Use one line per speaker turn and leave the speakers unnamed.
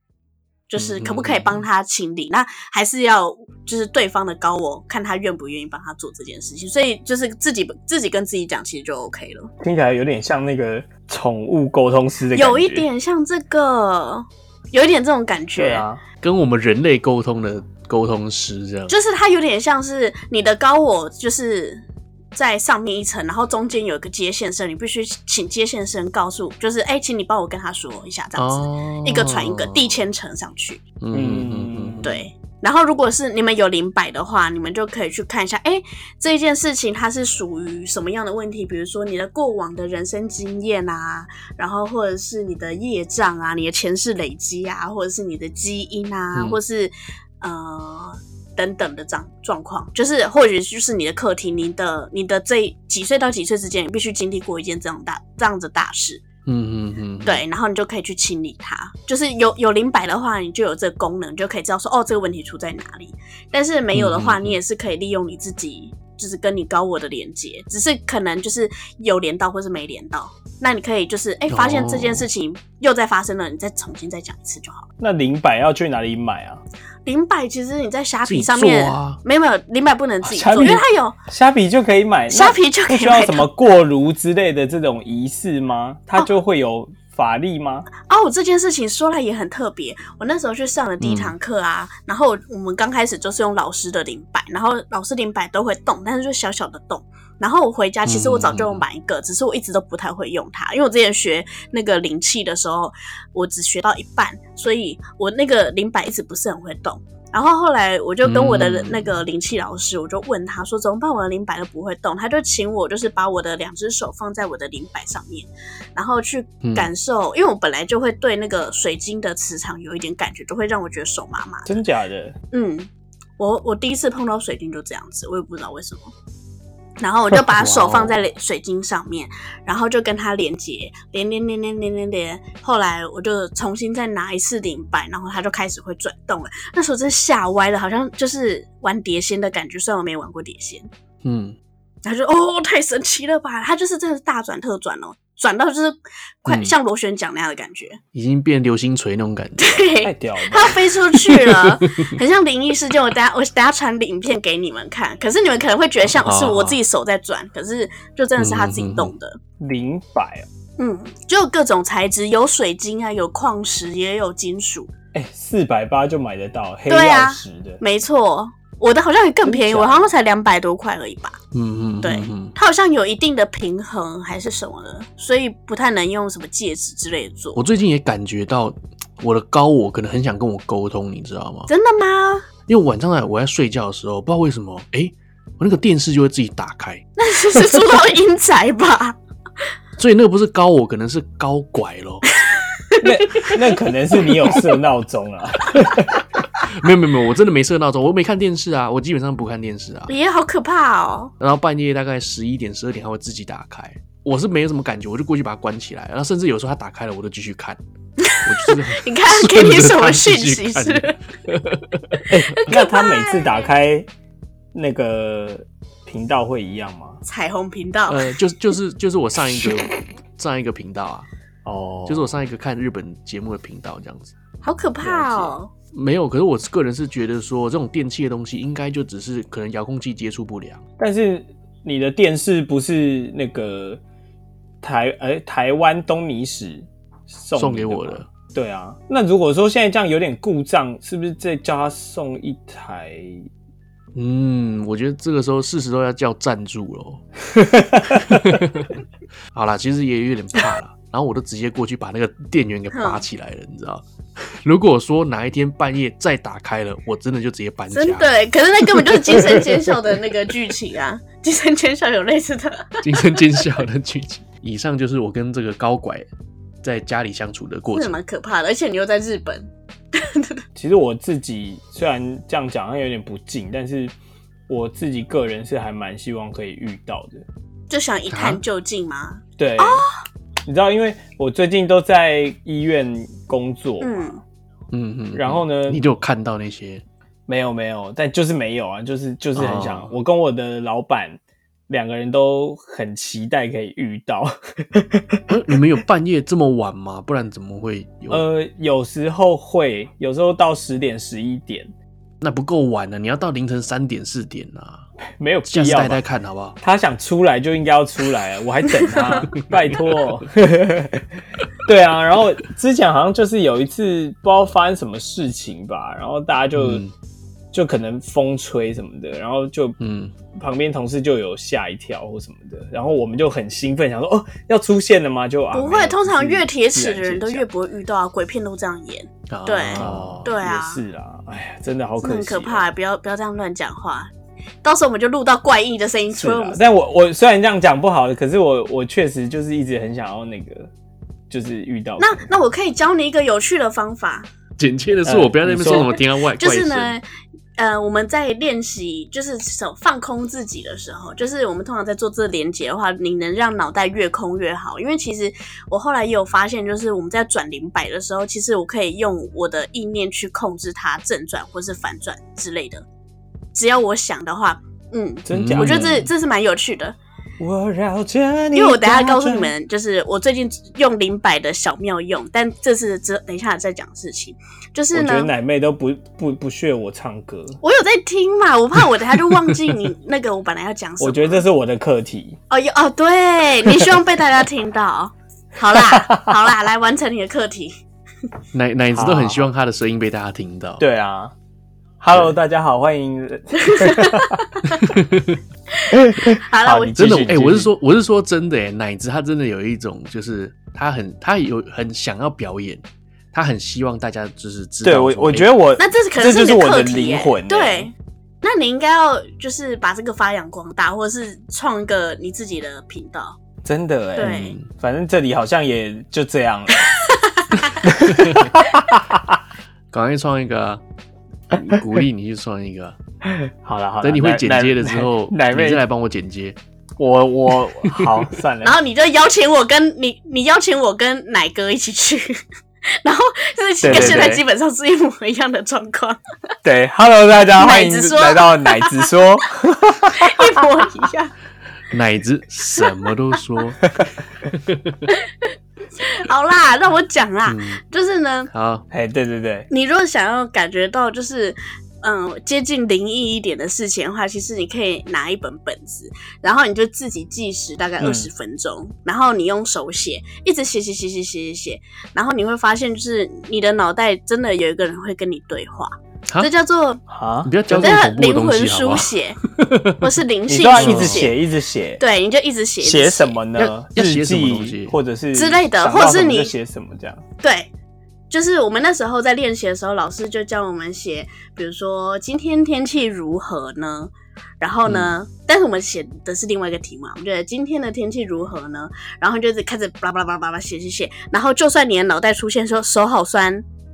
就是可不可以帮他清理，那还是要就是对方的高我看他愿不愿意帮他做这件事情，所以就是自己自己跟自己讲，其实就 OK 了，
听起来有点像那个宠物沟通师的感觉，
有一点像这个，有一点这种感觉，
对啊，
跟我们人类沟通的沟通师这样，
就是它有点像是你的高我，就是在上面一层，然后中间有一个接线生，你必须请接线生告诉，就是哎、请你帮我跟他说一下，这样子，
哦
一个传一个递，千层上去，
嗯嗯嗯嗯，
对。然后，如果是你们有零百的话，你们就可以去看一下，哎，这件事情它是属于什么样的问题？比如说你的过往的人生经验啊，然后或者是你的业障啊，你的前世累积啊，或者是你的基因啊，
嗯
或是呃等等的状状况，就是或许就是你的课题，你的你的这几岁到几岁之间，你必须经历过一件这样大这样子大事，
嗯嗯嗯，，
对，然后你就可以去清理它。就是有有零百的话，你就有这个功能，你就可以知道说哦这个问题出在哪里。但是没有的话，
嗯嗯嗯
你也是可以利用你自己，就是跟你高我的连接，只是可能就是有连到或是没连到。那你可以就是哎、发现这件
哦
事情又在发生了，你再重新再讲一次就好了。
那零百要去哪里买啊？
零百其实你在虾
自己
皮上面、
做啊
没有没有零百不能自己
啊虾
做，
皮
因为它有
虾皮就可以买，那
虾皮就可以
不需要
买到
什么过炉之类的这种仪式吗？它就会有法力吗？
哦，这件事情说来也很特别。我那时候去上的第一堂课啊，然后我们刚开始就是用老师的零摆，然后老师零摆都会动，但是就小小的动。然后我回家，其实我早就有买一个，只是我一直都不太会用它，因为我之前学那个灵气的时候，我只学到一半，所以我那个零摆一直不是很会动。然后后来我就跟我的
嗯
那个灵气老师，我就问他说怎么办，我的灵摆都不会动，他就请我就是把我的两只手放在我的灵摆上面，然后去感受，因为我本来就会对那个水晶的磁场有一点感觉，就会让我觉得手麻麻。
真假的？
嗯，我我第一次碰到水晶就这样子，我也不知道为什么。然后我就把手放在水晶上面，然后就跟它连接，连连连连连连连。后来我就重新再拿一次灵摆，然后它就开始会转动了。那时候真吓歪了，好像就是玩碟仙的感觉，虽然我没玩过碟仙。
嗯，
然后就哦，太神奇了吧！它就是真的是大转特转哦，转到就是快、
嗯
像螺旋桨那样的感觉。
已经变流星锤那种感觉。
太
对，
屌了吧！
它飞出去了，很像灵异事件。我等下我等下传影片给你们看，可是你们可能会觉得像
好
是
好
我自己手在转，可是就真的是它自己
嗯嗯嗯
动的。
零百哦，
嗯，就有各种材质，有水晶啊，有矿石，也有金属。
哎、四百八就买得到黑
对
曜
啊
石的，
没错，我的好像也更便宜，
真
我
假的
好像才两百多块而已吧。
嗯嗯，
对
嗯
它好像有一定的平衡还是什么的，所以不太能用什么戒指之类的做
我。最近也感觉到我的高我可能很想跟我沟通，你知道吗？
真的吗？
因为晚上在我在睡觉的时候，不知道为什么，哎、我那个电视就会自己打开，
那是是出到阴宅吧？
所以那个不是高我，可能是高拐咯。
那那可能是你有设闹钟 啊。
没有没有没有，我真的没设闹钟，我没看电视啊，我基本上不看电视啊。
也好可怕哦！
然后半夜大概十一点、十二点，它会自己打开。我是没有什么感觉，我就过去把它关起来。然后甚至有时候它打开了，我都继续看。 我就是
你看啊给你什么讯
顺着
息
它继续
是
看？
那他每次打开那个频道会一样吗？
彩虹频道？
呃，就是就是就是我上一个上一个频道啊，
哦，
就是我上一个看日本节目的频道这样子。
好可怕哦！
没有，可是我个人是觉得说，这种电器的东西应该就只是可能遥控器接触不良。
但是你的电视不是那个台哎、台湾东尼史送
送
你
给我
吗
的。
对啊，那如果说现在这样有点故障，是不是再叫他送一台？
嗯，我觉得这个时候事实都要叫赞助 喽。好啦，其实也有点怕啦。然后我就直接过去把那个电源给拔起来了，你知道？ 如果说哪一天半夜再打开了，我真的就直接搬家。
真的，耶，可是那根本就是《精神尖笑》的那个剧情啊， 《精神尖笑》有类似的。
惊声尖笑的剧情。以上就是我跟这个高拐在家里相处的过
那
程。
蛮可怕的，而且你又在日本，
其实我自己虽然这样讲好像有点不敬，但是我自己个人是还蛮希望可以遇到的。
就想一探究竟吗？
对，你知道，因为我最近都在医院工作嘛，
嗯，
嗯嗯。
然后呢
你就有看到那些
没有没有，但就是没有啊，就是就是很想，
哦
我跟我的老板两个人都很期待可以遇到。
呃，你们有半夜这么晚吗？不然怎么会有？
呃，有时候会，有时候到十点十一点，
那不够晚啊了、你要到凌晨三点四点啊！
没有
下
必
次
要
带
吧
带看好不好？
他想出来就应该要出来啊，我还等他， 拜托。对啊，然后之前好像就是有一次不知道发生什么事情吧，然后大家就、
嗯
就可能风吹什么的，然后就
嗯
旁边同事就有吓一跳或什么的，然后我们就很兴奋，想说哦要出现了吗？就、啊、
不
没
会，
有
通常
就是
越铁
自
齿
然
的人都
现
越
象
不会遇到啊，鬼片都这样演，
啊
对
哦
对啊
也是啊，哎呀，真的好
真的
可
很
惜、
嗯可怕。啊不要不要这样乱讲话，到时候我们就录到怪异的声音，
是
除了我
啊
们，
但我我虽然这样讲不好，可是我我确实就是一直很想要那个，就是遇到
那那我可以教你一个有趣的方法，
剪切的是
呃
我，不要在那边说什么天安外
就
怪
是
声。
呢，呃，我们在练习就是手放空自己的时候，就是我们通常在做这连接的话，你能让脑袋越空越好。因为其实我后来也有发现，就是我们在转零摆的时候，其实我可以用我的意念去控制它正转或是反转之类的。只要我想的话，嗯，
真假的？
嗯
我觉得这这是蛮有趣的。
我绕着你，
因为我等一下告诉你，们，就是我最近用零摆的小妙用，但这是之等一下再讲事情。就
我
是
觉
呢，
得奶妹都不不不屑我唱歌，
我有在听嘛，我怕我等下就忘记你那个我本来要讲什么。
我觉得这是我的课题。
哦有哦，对你希望被大家听到， 好啦，好啦，来完成你的课题。
奶奶子都很希望他的声音被大家听到。
对啊，Hello，大家好，欢迎。
好啦，
好
我
你
真的，
继续
哎、
继续
我是说，我是说真的、欸，奶子他真的有一种，就是他很，他有很想要表演，他很希望大家就是知道
对
说。
我，我
欸
觉得我
那这是可能
这就是
你
我
课
的
题耶、
灵魂欸。
对，那你应该要就是把这个发扬光大，或者是创一个你自己的频道。
真的哎、
对
嗯
反正这里好像也就这 样了。
赶快创一个啊、 鼓励你去创一个啊、
好了好了，
等你会
奶
剪接的时候，
奶奶
你
妹
再来帮我剪接。
我我好算 了
然，后你就邀请我跟你，你邀请我跟奶哥一起去， 然后就是
对
跟
对
现在
对
基本上是一模一样的状况，
对，Hello 大家，欢
奶
迎
子说
来到奶子 说，
一模一样。
奶子什么都说，
好啦，让我讲啦，
嗯，
就是呢，
好，
哎，对对对，
你如果想要感觉到就是。嗯，接近灵异一点的事情的话，其实你可以拿一本本子，然后你就自己计时大概
嗯
二十分钟，然后你用手写，一直写写写写写写写，然后你会发现，就是你的脑袋真的有一个人会跟你对话，
啊
这叫做
啊
你，不要教
这
这
叫
种恐怖的
灵
东
魂
西好不
书
好？
写，或是灵
你
性
都
哦
要啊一
书
直写，一直写，
对，你就一直写一直
写什么呢
要？要
日
写什么东西
记或者是
之类的
想
或
到
是
什么
你
就写什么这样。
对，就是我们那时候在练习的时候，老师就教我们写，比如说今天天气如何呢？然后呢，
嗯
但是我们写的是另外一个题目啊，我们觉得今天的天气如何呢？然后就是开始巴拉巴拉巴拉巴拉写写写，然后就算你的脑袋出现说手好酸，